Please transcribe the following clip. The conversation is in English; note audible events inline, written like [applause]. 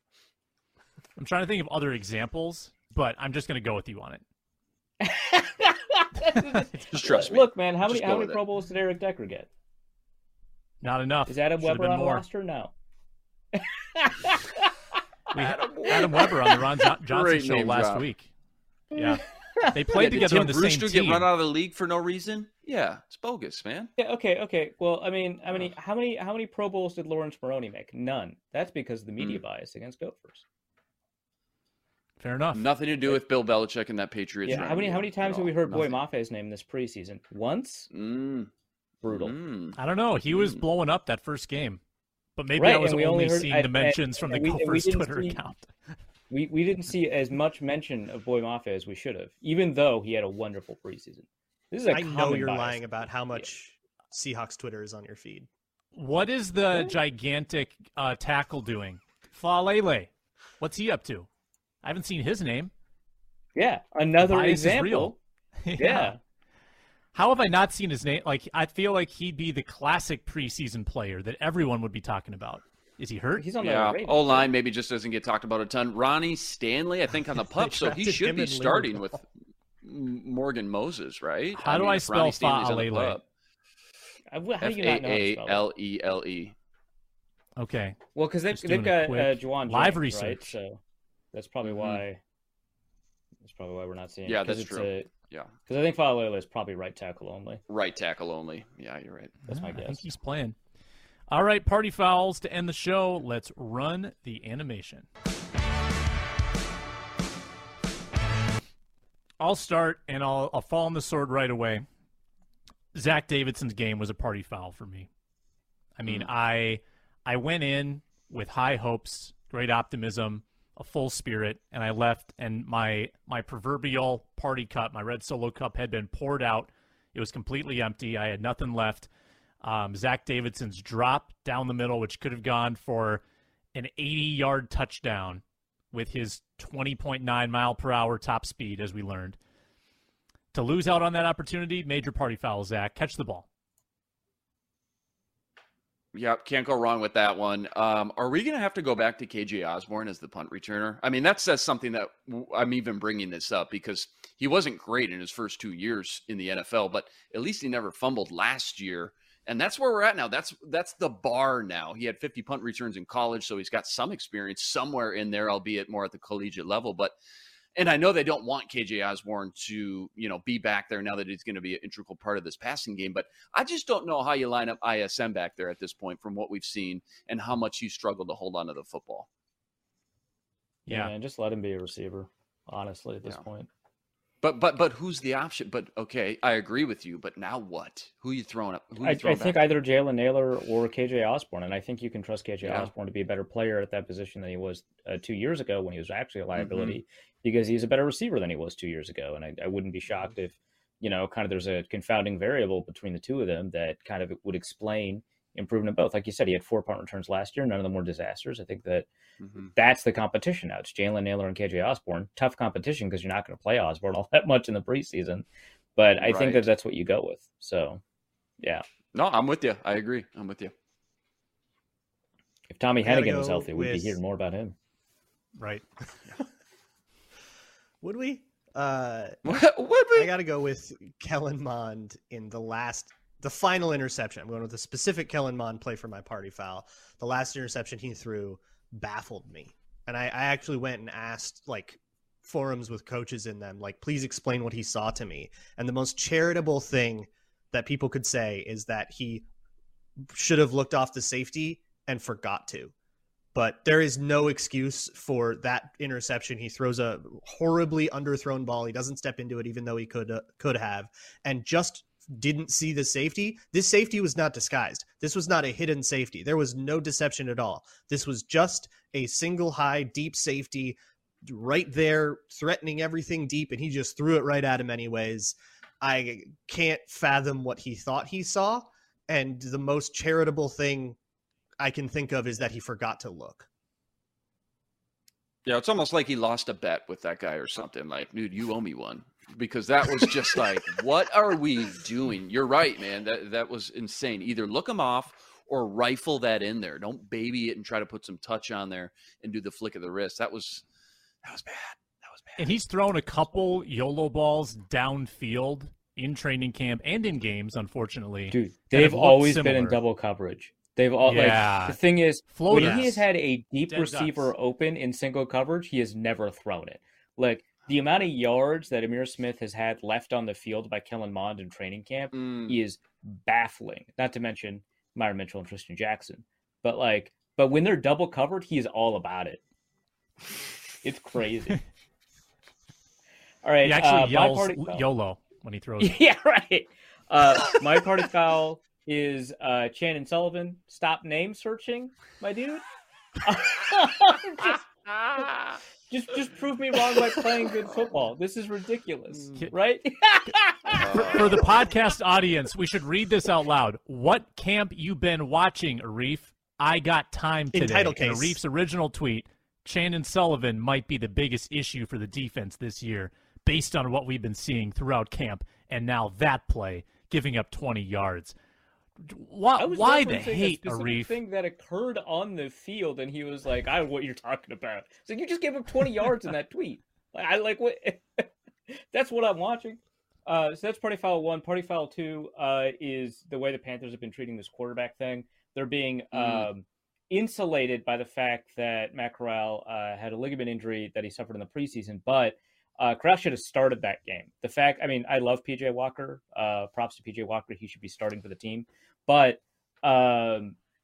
I'm trying to think of other examples, but I'm just going to go with you on it. [laughs] Just trust me. Look, man, how many Just how many. Pro Bowls did Eric Decker get? Not enough. Is Adam Should've Weber on the more. roster? No. We had Adam Weber on the Ron Jo- [laughs] Johnson Great show last drop. week. Yeah. They [laughs] played did together Tim on the Brewster same team. get run out of the league for no reason? Yeah, it's bogus, man. Yeah, okay, okay. Well, I mean, how many, how many, how many Pro Bowls did Laurence Maroney make? None. That's because of the media Hmm. bias against Gophers. Fair enough. Nothing to do with Bill Belichick and that Patriots. Yeah. How many, how many times have we heard Boye Mafe's name this preseason? Once. Mm, Brutal. mm. I don't know. He was Hmm. blowing up that first game. But maybe Right, I was we only, only heard- seeing I- the mentions from the and we- Gophers Twitter see- account. We we didn't see as much mention of Boye Mafe as we should have, even though he had a wonderful preseason. This is a I know you're bias. lying about how much Seahawks Twitter is on your feed. What is the gigantic uh, tackle doing? Faalele. What's he up to? I haven't seen his name. Yeah, another Bias is example. [laughs] real. Yeah. How have I not seen his name? Like, I feel like he'd be the classic preseason player that everyone would be talking about. Is he hurt? he's on Yeah, the Ravens. O line maybe just doesn't get talked about a ton. Ronnie Stanley, I think, on the [laughs] pup, so he should be starting with M- Morgan Moses, right? How do mean, I if Ronnie spell Stanley's Faalele? pup, I- How F do you not know how to A A spell it? L E L E. Okay. Well, because they've, they've got uh, quick Juwan live Jones, right? So that's probably Mhm. why. That's probably why we're not seeing. Yeah, it, 'cause that's it's true. a- Yeah, Because I think Faalele is probably right tackle only. right tackle only. Yeah, you're right. That's my Yeah, I think guess. he's playing. All right, party fouls to end the show. Let's run the animation. I'll start and I'll, I'll fall on the sword right away. Zach Davidson's game was a party foul for me. I mean, I I went in with high hopes, great optimism, a full spirit, and I left and my my proverbial party cup, my red solo cup had been poured out. It was completely empty. I had nothing left. Um, Zach Davidson's drop down the middle, which could have gone for an 80 yard touchdown with his 20.9 mile per hour top speed, as we learned. To lose out on that opportunity, major party foul, Zach. Catch the ball. Yep, can't go wrong with that one. Um, are we going to have to go back to KJ Osborne as the punt returner? I mean, that says something that I'm even bringing this up because he wasn't great in his first two years in the NFL, but at least he never fumbled last year. And that's where we're at now. That's that's the bar now. He had 50 punt returns in college, so he's got some experience somewhere in there, albeit more at the collegiate level. But and I know they don't want KJ Osborne to, you know, be back there now that he's going to be an integral part of this passing game. But I just don't know how you line up ISM back there at this point from what we've seen and how much he struggled to hold on to the football. Yeah. and just let him be a receiver. Honestly, at this Yeah. point. But but but who's the option? But okay, I agree with you. But now what? Who are you throwing up? Who I, you throwing I think either Jalen Nailor or KJ Osborne, and I think you can trust KJ Yeah. Osborne to be a better player at that position than he was uh, two years ago when he was actually a Mm-hmm. liability, because he's a better receiver than he was two years ago. And I, I wouldn't be shocked if you know, kind of there's a confounding variable between the two of them that kind of would explain improvement in both. Like you said, he had four punt returns last year; none of them were disasters. I think that Mhm. that's the competition now. It's Jalen Nailor and KJ Osborne. Tough competition because you're not going to play Osborne all [laughs] that much in the preseason. But I think that that's what you go with. So, yeah. No, I'm with you. I agree. I'm with you. If Tommy Hennigan was go healthy, we'd be hearing more about him. Right. [laughs] Would we? Uh, [laughs] What? what I got to go with Kellen Mond in the last, the final interception. I'm going with a specific Kellen Mond play for my party foul. The last interception he threw baffled me, and I, I actually went and asked like forums with coaches in them, like, please explain what he saw to me. And the most charitable thing that people could say is that he should have looked off the safety and forgot to. But there is no excuse for that interception. He throws a horribly underthrown ball. He doesn't step into it, even though he could uh, could have, and just didn't see the safety. This safety was not disguised. This was not a hidden safety. There was no deception at all. This was just a single high, deep safety right there, threatening everything deep, and he just threw it right at him anyways. I can't fathom what he thought he saw, and the most charitable thing I can think of is that he forgot to look. Yeah, it's almost like he lost a bet with that guy or something. Like, dude, you owe me one because that was just like, what are we doing? You're right, man. That that was insane. Either look him off or rifle that in there. Don't baby it and try to put some touch on there and do the flick of the wrist. That was that was bad. That was bad. And he's thrown a couple YOLO balls downfield in training camp and in games, unfortunately. Dude, they've have looked always been in double coverage. They've all Yeah. like the thing is Floaters. when he has had a deep Dead receiver ducks. open in single coverage, he has never thrown it. Like the amount of yards that Ihmir Smith has had left on the field by Kellen Mond in training camp Mm, is baffling. Not to mention Myron Mitchell and Trishton Jackson. But like, but when they're double covered, he is all about it. It's crazy. [laughs] all right, He uh, actually my yells party foul- YOLO when he throws it. [laughs] yeah, right. Uh, my party foul is uh, Chandon Sullivan. Stop name searching, my dude. [laughs] just, just, just prove me wrong by playing good football. This is ridiculous, Mm. right? [laughs] For, for the podcast audience, we should read this out loud. What camp you been watching, Arif? I got time In today. title In case. Arif's original tweet, Chandon Sullivan might be the biggest issue for the defense this year, based on what we've been seeing throughout camp, and now that play giving up 20 yards. Why, why the a hate, specific Arif? thing that occurred on the field, and he was like, "I know what you're talking about." So you just gave him 20 [laughs] yards in that tweet. Like, I like what. [laughs] that's what I'm watching. Uh, so that's party foul one. Party foul two uh, is the way the Panthers have been treating this quarterback thing. They're being Mm. um, insulated by the fact that Matt Corral uh, had a ligament injury that he suffered in the preseason, but uh, Corral should have started that game. The fact, I mean, I love PJ Walker. Uh, props to PJ Walker. He should be starting for the team. But um,